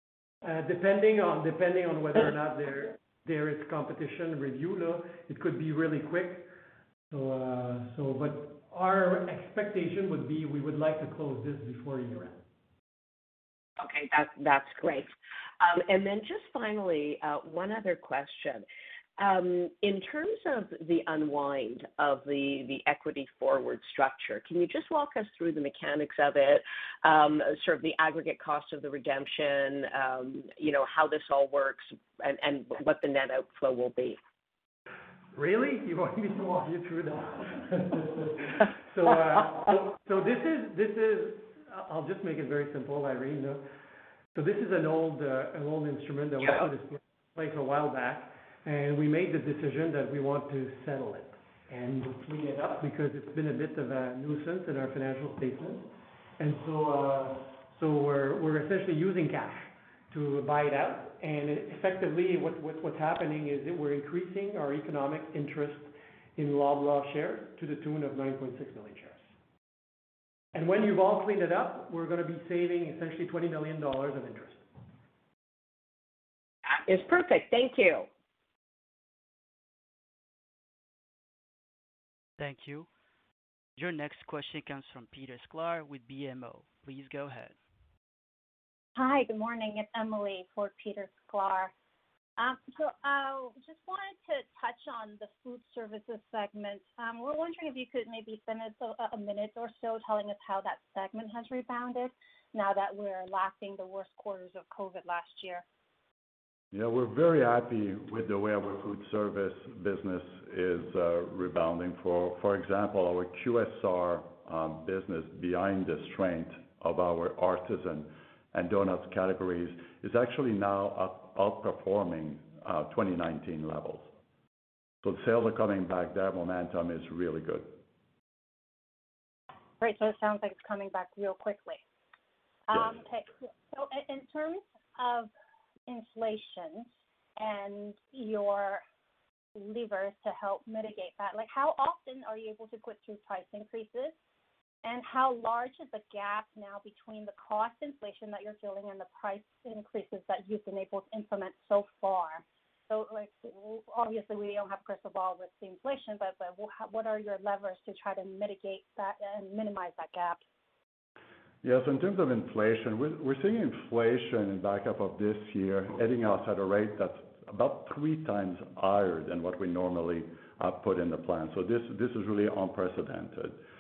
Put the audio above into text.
Depending on depending on whether or not there there is competition review it could be really quick. So uh so but our expectation would be we would like to close this before year-end. Okay. That's great. Um and then just finally, one other question. Um, in terms of the unwind of the equity forward structure, can you just walk us through the mechanics of it, um, sort of the aggregate cost of the redemption, um, you know, how this all works and what the net outflow will be? Really? You want me to walk you through that? So, uh, so this is. This is I'll just make it very simple, Irene. So this is an old uh, old instrument that was put in place a while back, and we made the decision that we want to settle it and clean it up because it's been a bit of a nuisance in our financial statements. And so, uh, so we're we're essentially using cash to buy it out. And effectively, what what's happening is that we're increasing our economic interest in Loblaw shares to the tune of 9.6 million shares. And when you've all cleaned it up, we're gonna be saving essentially 20 million dollars of interest. Is perfect. Thank you. Thank you. Your next question comes from Peter Sklar with BMO. Please go ahead. Hi, good morning. It's Emily for Peter Sklar. Um so uh just wanted to touch on the food services segment. We're wondering if you could maybe spend a minute or so telling us how that segment has rebounded now that we're lapping the worst quarters of COVID last year. Yeah, we're very happy with the way our food service business is uh, rebounding. For example, our QSR um, business behind the strength of our artisan and donuts categories is actually now outperforming uh, 2019 levels. So the sales are coming back. That momentum is really good. Great. So it sounds like it's coming back real quickly. Yes. Um, okay. In terms of inflation and your levers to help mitigate that, like, how often are you able to put through price increases? And how large is the gap now between the cost inflation that you're feeling and the price increases that you've been able to implement so far? So, like, obviously, we don't have a crystal ball with the inflation, but but what are your levers to try to mitigate that and minimize that gap? Yes, in terms of inflation, we're seeing inflation in back half of this year hitting us at a rate that's about three times higher than what we normally uh, put in the plan. So this this is really unprecedented.